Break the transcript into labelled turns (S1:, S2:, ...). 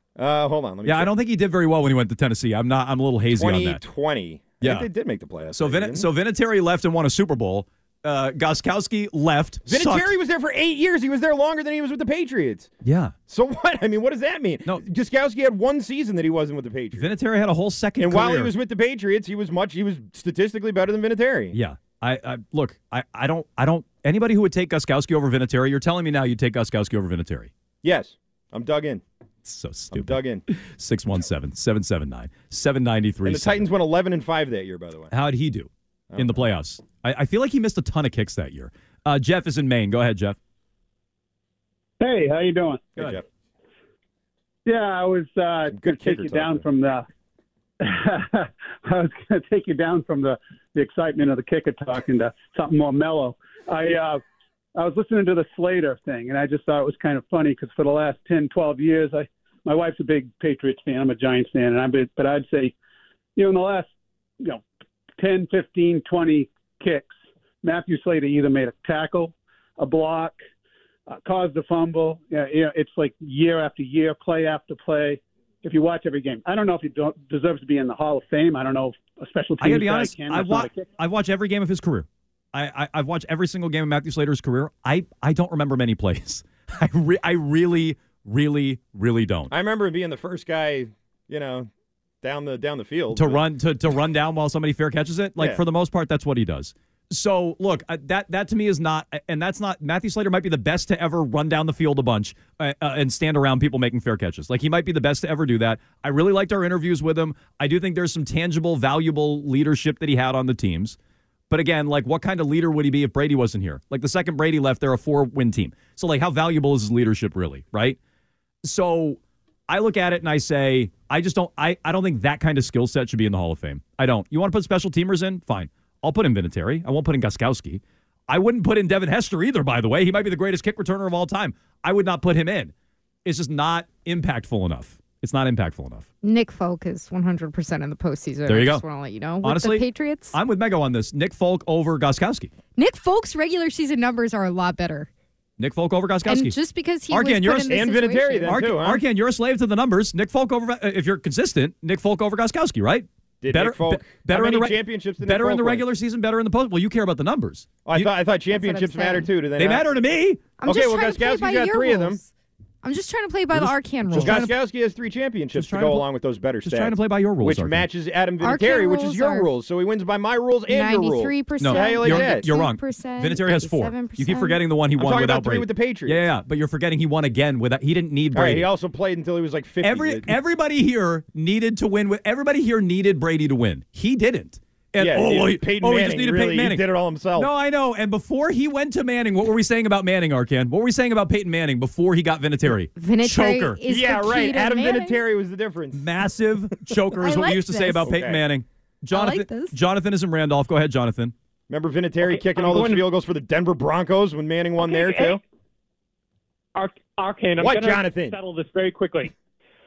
S1: Uh, hold on. Let me
S2: Yeah,
S1: check.
S2: I don't think he did very well when he went to Tennessee. I'm not. I'm a little hazy on that.
S1: 2020. Yeah.
S2: Yeah.
S1: I think they did make the playoffs.
S2: So
S1: that year,
S2: Vin-
S1: didn't
S2: so Vinatieri left and won a Super Bowl. Uh, Goskowski left.
S1: they?
S2: sucked.
S1: Vinatieri was there for eight years. He was there longer than he was with the Patriots.
S2: Yeah.
S1: So what? I mean, what does that mean? No, Guskowski had one season that he wasn't with the Patriots,
S2: Vinatieri had a whole second.
S1: and while he
S2: career.
S1: was with the Patriots, he was much. He was statistically better than Vinatieri.
S2: yeah, I, I look, I, I don't, I don't. Anybody who would take Goskowski over Vinatieri, you're telling me now you'd take Goskowski over Vinatieri?
S1: Yes, I'm dug in.
S2: It's so
S1: I'm
S2: stupid.
S1: dug in. And
S2: 617-779-7937.
S1: the Titans Oh. went 11 and five that year, by the way.
S2: How'd he do in the playoffs? I, I feel like he missed a ton of kicks that year. Uh, Jeff is in Maine. Go ahead, Jeff.
S3: Hey, how you doing?
S1: Hey, Jeff.
S3: Yeah, I was uh,
S1: good
S3: going to take
S1: kicker
S3: you
S1: talk
S3: down
S1: there.
S3: from the. I was going to take you down from the, the excitement of the kicker talk into something more mellow. I uh, I was listening to the Slater thing, and I just thought it was kind of funny because for the last ten, twelve years, I my wife's a big Patriots fan. I'm a Giants fan, and I but but I'd say, you know, in the last you know, ten, fifteen, twenty kicks, Matthew Slater either made a tackle, a block, uh, caused a fumble. Yeah, you know, it's like year after year, play after play. If you watch every game, I don't know if he don't, deserves to be in the Hall of Fame. I don't know if a special
S2: I
S3: teams
S2: gotta be
S3: guy
S2: honest.
S3: can.
S2: I
S3: That's not
S2: watch.
S3: a kick.
S2: I watch every game of his career. I, I I've watched every single game of Matthew Slater's career. I I don't remember many plays. I re- I really really really don't.
S1: I remember him being the first guy, you know, down the down the field
S2: to
S1: but-
S2: run to, to run down while somebody fair catches it. Like
S1: Yeah.
S2: for the most part, that's what he does. So look, uh, that that to me is not, and that's not Matthew Slater might be the best to ever run down the field a bunch uh, uh, and stand around people making fair catches. Like he might be the best to ever do that. I really liked our interviews with him. I do think there's some tangible, valuable leadership that he had on the teams. But again, like what kind of leader would he be if Brady wasn't here? Like the second Brady left, they're a four-win team. So like, how valuable is his leadership really? Right? so I look at it and I say, I just don't I, I don't think that kind of skill set should be in the Hall of Fame. I don't. You want to put special teamers in? Fine. I'll put in Vinatieri. I won't put in Guskowski. I wouldn't put in Devin Hester either, by the way. He might be the greatest kick returner of all time. I would not put him in. It's just not impactful enough. It's not impactful enough.
S4: Nick Folk is 100% in the postseason.
S2: There you
S4: I
S2: go.
S4: just want to let you know. With
S2: Honestly,
S4: the Patriots,
S2: I'm with Mego on this. Nick Folk over Goskowski.
S4: Nick Folk's regular season numbers are a lot better.
S2: Nick Folk over Goskowski.
S4: And just because he was
S2: Arkan, you're
S4: put in
S2: a,
S4: this situation-
S2: Arkan, Arkan, you're a slave to the numbers. Nick Folk over. uh, If you're consistent, Nick Folk over Goskowski, right?
S1: Did Nick Folk-
S2: better
S1: how
S2: in the
S1: many championships did Nick
S2: better in
S1: Folk
S2: the
S1: win?
S2: regular season, better in the post. Well, you care about the numbers.
S1: Oh, I
S2: You-
S1: thought I thought championships
S4: saying.
S1: matter too. Do they?
S2: they
S1: not?
S2: matter to me.
S4: I'm
S1: okay,
S4: just
S1: well,
S4: trying to play
S1: Guskowski's
S4: by
S1: got
S4: your
S1: three of them.
S4: rules. I'm just trying to play by the Arcan rules.
S1: Goskowski has three championships to
S2: Just trying
S1: go
S2: to pl-
S1: along with those better
S2: just
S1: stats.
S2: trying to play by your rules,
S1: Which
S2: Arcan.
S1: matches Adam
S4: Arcan
S1: Vinatieri, which is
S4: rules
S1: your
S4: are
S1: rules. So he wins by my rules and your rules.
S4: 93%.
S2: No,
S1: How you like
S2: you're,
S1: that?
S2: you're wrong.
S4: 2%,
S2: Vinatieri has four. You keep
S4: 87%.
S2: forgetting the one he
S1: I'm
S2: won
S1: talking
S2: without
S1: about three
S2: Brady.
S1: with the Patriots.
S2: Yeah, yeah, yeah, but you're forgetting he won again without. He didn't need
S1: All right,
S2: Brady.
S1: he also played until he was like 50.
S2: Every
S1: dude.
S2: everybody here needed to win. With everybody here needed Brady to win. He didn't. And,
S1: Yeah,
S2: oh,
S1: dude,
S2: well, he-
S1: Peyton
S2: oh, he
S1: Manning,
S2: just needed
S1: really, he
S2: Peyton Manning.
S1: did it all himself.
S2: No, I know. And before he went to Manning, what were we saying about Manning, Arcan? What were we saying about Peyton Manning before he got Vinatieri?
S4: Vinatieri
S2: choker.
S4: is
S1: yeah,
S4: the key
S1: right.
S4: to
S1: Adam
S4: Manning.
S1: Vinatieri was the difference.
S2: Massive choker
S4: I
S2: is what
S4: like
S2: we used to say
S4: this.
S2: about Peyton
S1: Okay.
S2: Manning. Jonathan,
S4: this.
S2: Jonathan is in Randolph. Go ahead, Jonathan.
S1: Remember Vinatieri
S5: Okay,
S1: kicking
S5: I'm
S1: all those
S5: going to-
S1: field goals for the Denver Broncos when Manning won there
S5: Okay,
S1: too?
S5: Ar- Arcane, I'm
S1: What,
S5: going
S1: Jonathan?
S5: to settle this very quickly.